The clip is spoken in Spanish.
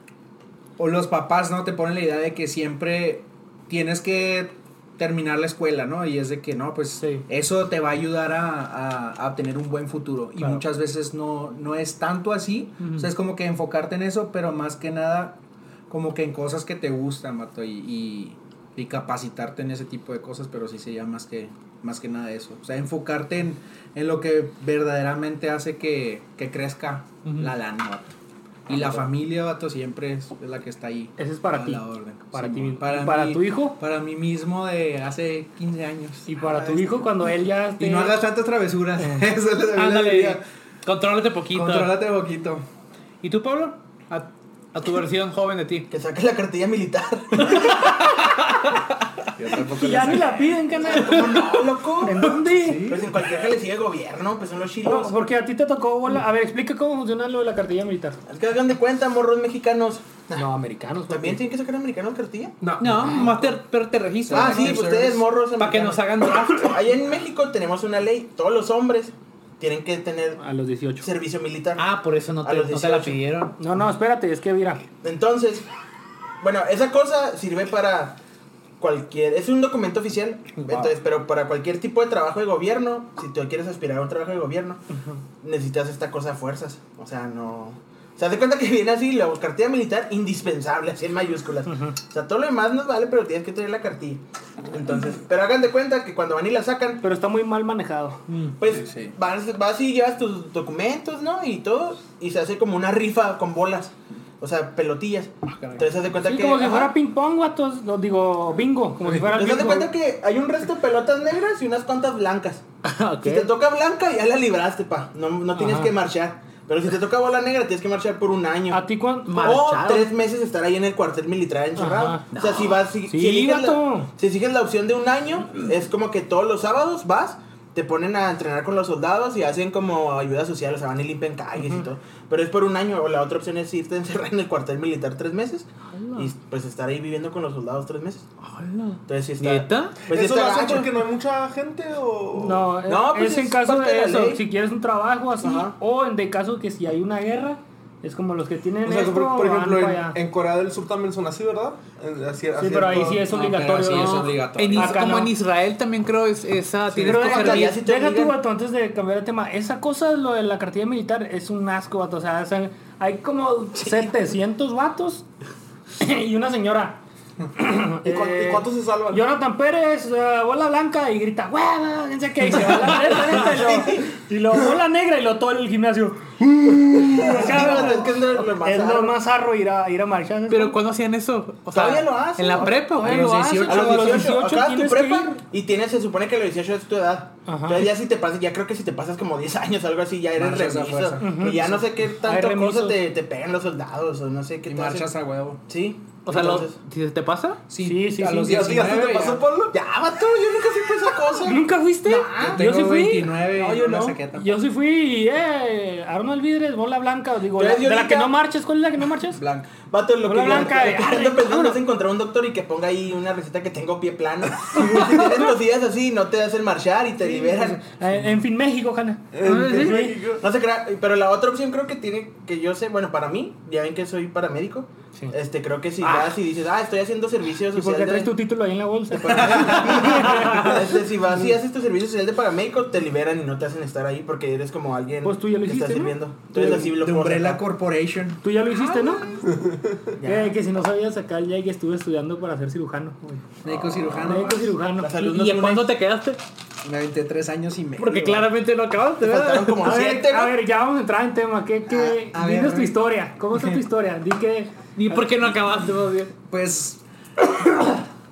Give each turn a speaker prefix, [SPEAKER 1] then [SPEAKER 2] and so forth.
[SPEAKER 1] O los papás, ¿no? Te ponen la idea de que siempre tienes que terminar la escuela, ¿no? Y es de que no, pues
[SPEAKER 2] Sí.
[SPEAKER 1] eso te va a ayudar a, a- a obtener un buen futuro. Y muchas veces no, no es tanto así. O sea, es como que enfocarte en eso, pero más que nada como que en cosas que te gustan, Mato, y, y, y capacitarte en ese tipo de cosas, pero sí sería más que, más que nada eso. O sea, enfocarte en, en lo que verdaderamente hace que, que crezca la lana, vato. Y la familia, vato, siempre es, es la que está ahí.
[SPEAKER 2] Ese Ah, es para
[SPEAKER 1] a
[SPEAKER 2] ti.
[SPEAKER 1] la orden.
[SPEAKER 2] Para
[SPEAKER 1] Sí,
[SPEAKER 2] ti
[SPEAKER 1] mo-
[SPEAKER 2] mismo. ¿Y para tu hijo?
[SPEAKER 1] Para mí mismo de hace 15 años.
[SPEAKER 2] Y
[SPEAKER 3] Ah,
[SPEAKER 2] para tu hijo, eh, cuando él ya esté.
[SPEAKER 1] Ah, Y no hagas tantas travesuras. Eso es lo que le
[SPEAKER 4] Ándale.
[SPEAKER 1] diría.
[SPEAKER 4] Contrólate poquito.
[SPEAKER 1] Contrólate poquito.
[SPEAKER 4] ¿Y tú, Pablo? A, a tu versión joven de ti.
[SPEAKER 5] Que saque la cartilla militar.
[SPEAKER 1] Yo tampoco
[SPEAKER 2] Y ya ni la piden, carnal.
[SPEAKER 5] ¿Cómo no, loco?
[SPEAKER 2] ¿En dónde?
[SPEAKER 5] Pues en cualquier que le sigue el gobierno, pues son los
[SPEAKER 2] No,
[SPEAKER 5] chilos.
[SPEAKER 2] porque a ti te tocó bola. A ver, explica cómo funciona lo de la cartilla militar.
[SPEAKER 5] Es que hagan de cuenta, morros mexicanos.
[SPEAKER 2] No, americanos.
[SPEAKER 5] ¿También tienen que sacar americanos cartilla?
[SPEAKER 4] No, más te, pero te registras.
[SPEAKER 5] Ah, sí, pues ustedes morros
[SPEAKER 4] Para que
[SPEAKER 5] americanos.
[SPEAKER 4] nos hagan draft.
[SPEAKER 5] Allá en México tenemos una ley, todos los hombres tienen que tener
[SPEAKER 2] A los 18.
[SPEAKER 5] servicio militar.
[SPEAKER 4] Ah, por eso no
[SPEAKER 5] A
[SPEAKER 4] te,
[SPEAKER 5] los
[SPEAKER 4] no te la
[SPEAKER 5] 18.
[SPEAKER 4] pidieron.
[SPEAKER 2] No, no, espérate, es que mira.
[SPEAKER 5] Entonces, bueno, esa cosa sirve para cualquier, es un documento oficial, entonces, pero para cualquier tipo de trabajo de gobierno, si tú quieres aspirar a un trabajo de gobierno, necesitas esta cosa a fuerzas, o sea, no... O sea, haz de cuenta que viene así la cartilla militar indispensable, así en mayúsculas. O sea, todo lo demás nos vale, pero tienes que tener la cartilla. Entonces, pero hagan de cuenta que cuando van y la sacan,
[SPEAKER 2] Pero está muy mal manejado.
[SPEAKER 5] Pues
[SPEAKER 1] Sí, sí.
[SPEAKER 5] Vas, vas y llevas tus documentos, ¿no? Y todo. Y se hace como una rifa con bolas. O sea, pelotillas.
[SPEAKER 1] caray.
[SPEAKER 5] Entonces se de cuenta
[SPEAKER 2] Ah, Sí,
[SPEAKER 5] que.
[SPEAKER 2] como si
[SPEAKER 5] ajá.
[SPEAKER 2] fuera ping pong, guatos. No, digo, bingo. Como si fuera el
[SPEAKER 5] Entonces, haz de
[SPEAKER 2] bingo.
[SPEAKER 5] cuenta que hay un resto de pelotas negras y unas cuantas blancas.
[SPEAKER 4] Ok.
[SPEAKER 5] Si te toca blanca, ya la libraste, pa. No, no tienes
[SPEAKER 2] Ajá.
[SPEAKER 5] que marchar. Pero si te toca bola negra, tienes que marchar por un año.
[SPEAKER 2] A ti cuánto.
[SPEAKER 5] O
[SPEAKER 4] Marchado.
[SPEAKER 5] Oh, tres meses estar ahí en el cuartel militar encerrado.
[SPEAKER 2] Ajá.
[SPEAKER 5] O sea, si vas, si,
[SPEAKER 2] Sí,
[SPEAKER 5] si eliges
[SPEAKER 2] vato.
[SPEAKER 5] la, si eliges la opción de un año, es como que todos los sábados vas, te ponen a entrenar con los soldados y hacen como ayuda social, o sea, van y limpian calles y todo. Pero es por un año, o la otra opción es irte a encerrar en el cuartel militar tres meses y pues estar ahí viviendo con los soldados tres meses. Entonces, si está.
[SPEAKER 4] ¿Neta?
[SPEAKER 5] Pues sí
[SPEAKER 3] ¿Eso lo
[SPEAKER 5] está
[SPEAKER 3] hacen
[SPEAKER 5] gacho.
[SPEAKER 3] porque no hay mucha gente o...?
[SPEAKER 2] No,
[SPEAKER 5] No,
[SPEAKER 2] es,
[SPEAKER 5] pues
[SPEAKER 2] es
[SPEAKER 5] es
[SPEAKER 2] en caso
[SPEAKER 5] parte de
[SPEAKER 2] de
[SPEAKER 5] la
[SPEAKER 2] eso.
[SPEAKER 5] ley.
[SPEAKER 2] Si quieres un trabajo así.
[SPEAKER 5] Ajá.
[SPEAKER 2] O en de caso que si hay una guerra. Es como los que tienen.
[SPEAKER 3] O sea,
[SPEAKER 2] esto,
[SPEAKER 3] por, por
[SPEAKER 2] van
[SPEAKER 3] ejemplo,
[SPEAKER 2] para allá.
[SPEAKER 3] en, en Corea del Sur también son así, ¿verdad? En- así- así
[SPEAKER 2] pero ahí
[SPEAKER 3] todo.
[SPEAKER 2] sí es
[SPEAKER 1] No, pero
[SPEAKER 2] obligatorio.
[SPEAKER 1] sí es
[SPEAKER 2] ¿no?
[SPEAKER 1] obligatorio.
[SPEAKER 4] En Is-
[SPEAKER 2] Acá
[SPEAKER 4] como
[SPEAKER 2] no.
[SPEAKER 4] en Israel también creo es esa. tienes
[SPEAKER 2] Pero
[SPEAKER 4] que
[SPEAKER 2] deja,
[SPEAKER 5] cuando
[SPEAKER 4] servir.
[SPEAKER 5] ya si te
[SPEAKER 2] deja tú,
[SPEAKER 5] obligan.
[SPEAKER 2] vato, antes de cambiar de tema. Esa cosa, lo de la cartilla militar, es un asco, vato. O sea, son- hay como 700 vatos y una señora.
[SPEAKER 3] ¿Y, cuán- y
[SPEAKER 2] Eh,
[SPEAKER 3] cuántos se salvan?
[SPEAKER 2] Jonathan Pérez, eh, bola blanca y grita, ¡hueva! quién sabe qué, Y se va a la derecha, neta, y lo, y lo bola negra y lo todo el gimnasio. O sea,
[SPEAKER 5] bueno, es que es lo- lo más
[SPEAKER 2] es lo
[SPEAKER 5] arro.
[SPEAKER 2] más arro ir a, ir a marchar. ¿sabes
[SPEAKER 4] Pero
[SPEAKER 2] cómo?
[SPEAKER 4] ¿cuándo hacían eso? O
[SPEAKER 5] Todavía lo hacen,
[SPEAKER 4] ¿En la
[SPEAKER 5] ¿no?
[SPEAKER 4] prepa o
[SPEAKER 2] Todavía
[SPEAKER 4] qué?
[SPEAKER 2] lo
[SPEAKER 4] Los
[SPEAKER 2] hacen.
[SPEAKER 5] A los
[SPEAKER 2] A los
[SPEAKER 5] 18,
[SPEAKER 2] 18
[SPEAKER 5] acabas tu
[SPEAKER 2] tienes que
[SPEAKER 5] prepa
[SPEAKER 2] ir.
[SPEAKER 5] y tienes, se supone que los 18 es tu edad.
[SPEAKER 2] Ajá.
[SPEAKER 5] Entonces ya si te pasas, ya creo que si te pasas como 10 años, algo así, ya eres
[SPEAKER 1] Marchas a
[SPEAKER 5] remiso.
[SPEAKER 1] fuerza.
[SPEAKER 5] Y ya no sé qué tanto
[SPEAKER 2] remisos.
[SPEAKER 5] cosa te, te pegan los soldados o no sé qué
[SPEAKER 1] Y
[SPEAKER 5] te hacen.
[SPEAKER 1] marchas a huevo.
[SPEAKER 5] Sí.
[SPEAKER 4] O sea, los-
[SPEAKER 5] entonces-
[SPEAKER 4] si se te pasa.
[SPEAKER 1] Sí,
[SPEAKER 2] Sí, sí,
[SPEAKER 1] a
[SPEAKER 2] sí.
[SPEAKER 1] los
[SPEAKER 3] ¿Y a ti ya se
[SPEAKER 1] 19
[SPEAKER 3] te
[SPEAKER 1] ya.
[SPEAKER 3] pasó, Pablo?
[SPEAKER 5] Ya, vato, yo nunca supe esa cosa.
[SPEAKER 2] ¿Nunca fuiste?
[SPEAKER 1] Yo
[SPEAKER 2] Ah, yo
[SPEAKER 1] tengo
[SPEAKER 2] sí fui.
[SPEAKER 1] 29
[SPEAKER 5] No,
[SPEAKER 1] y
[SPEAKER 5] yo
[SPEAKER 1] la
[SPEAKER 5] no.
[SPEAKER 1] saqué tampoco.
[SPEAKER 2] Yo sí fui, y, eh, Arnold Vidres, bola blanca, digo,
[SPEAKER 5] Pero
[SPEAKER 2] la-
[SPEAKER 5] es
[SPEAKER 2] de la
[SPEAKER 5] Yolita.
[SPEAKER 2] que no marches, ¿cuál es la que no marches?
[SPEAKER 1] Blanca.
[SPEAKER 5] Vato, lo que
[SPEAKER 2] Hola,
[SPEAKER 5] yo-
[SPEAKER 2] Blanca,
[SPEAKER 5] lo que
[SPEAKER 2] ay,
[SPEAKER 5] ando pensando
[SPEAKER 2] cabrón.
[SPEAKER 5] es encontrar un doctor y que ponga ahí una receta que tengo pie plano. Y si tienes los días así, no te hacen marchar y te
[SPEAKER 2] sí,
[SPEAKER 5] liberan.
[SPEAKER 2] pues, eh, en fin, México, ojalá.
[SPEAKER 3] Eh,
[SPEAKER 5] Entonces, No se crea, pero la otra opción creo que tiene, que yo sé, bueno, para mí, ya ven que soy paramédico,
[SPEAKER 2] Sí.
[SPEAKER 5] este, creo que si
[SPEAKER 4] Ah.
[SPEAKER 5] vas y dices, ah, estoy haciendo servicios
[SPEAKER 2] ¿Y por qué traes tu título ahí en la bolsa?
[SPEAKER 5] Este, si vas y haces tu servicio social de paramédico, te liberan y no te hacen estar ahí porque eres como alguien
[SPEAKER 2] Pues tú ya lo
[SPEAKER 5] que
[SPEAKER 2] hiciste,
[SPEAKER 5] está
[SPEAKER 2] ¿no?
[SPEAKER 5] sirviendo. Entonces así lo
[SPEAKER 1] de
[SPEAKER 5] puedo
[SPEAKER 1] Umbrella
[SPEAKER 5] sacar.
[SPEAKER 1] Corporation.
[SPEAKER 2] Tú ya lo hiciste, ¿no? Eh, que si no sabías sacar ya que estuve estudiando para ser cirujano. güey.
[SPEAKER 1] Médico cirujano.
[SPEAKER 2] Médico cirujano.
[SPEAKER 5] La salud
[SPEAKER 4] ¿Y,
[SPEAKER 5] nos
[SPEAKER 4] y a
[SPEAKER 5] une.
[SPEAKER 4] cuándo te quedaste?
[SPEAKER 1] Me aventé tres años y medio.
[SPEAKER 4] Porque claramente no acabaste,
[SPEAKER 5] Faltaron
[SPEAKER 4] ¿verdad?
[SPEAKER 5] como
[SPEAKER 2] A ver,
[SPEAKER 5] siete, ¿no?
[SPEAKER 2] a ver, ya vamos a entrar en tema. ¿Qué, qué?
[SPEAKER 1] A- a
[SPEAKER 2] Dinos
[SPEAKER 1] ver, a
[SPEAKER 2] tu
[SPEAKER 1] ver.
[SPEAKER 2] historia. ¿Cómo está tu historia? Di que.
[SPEAKER 4] ¿Y por qué no acabaste, más bien?
[SPEAKER 1] Pues.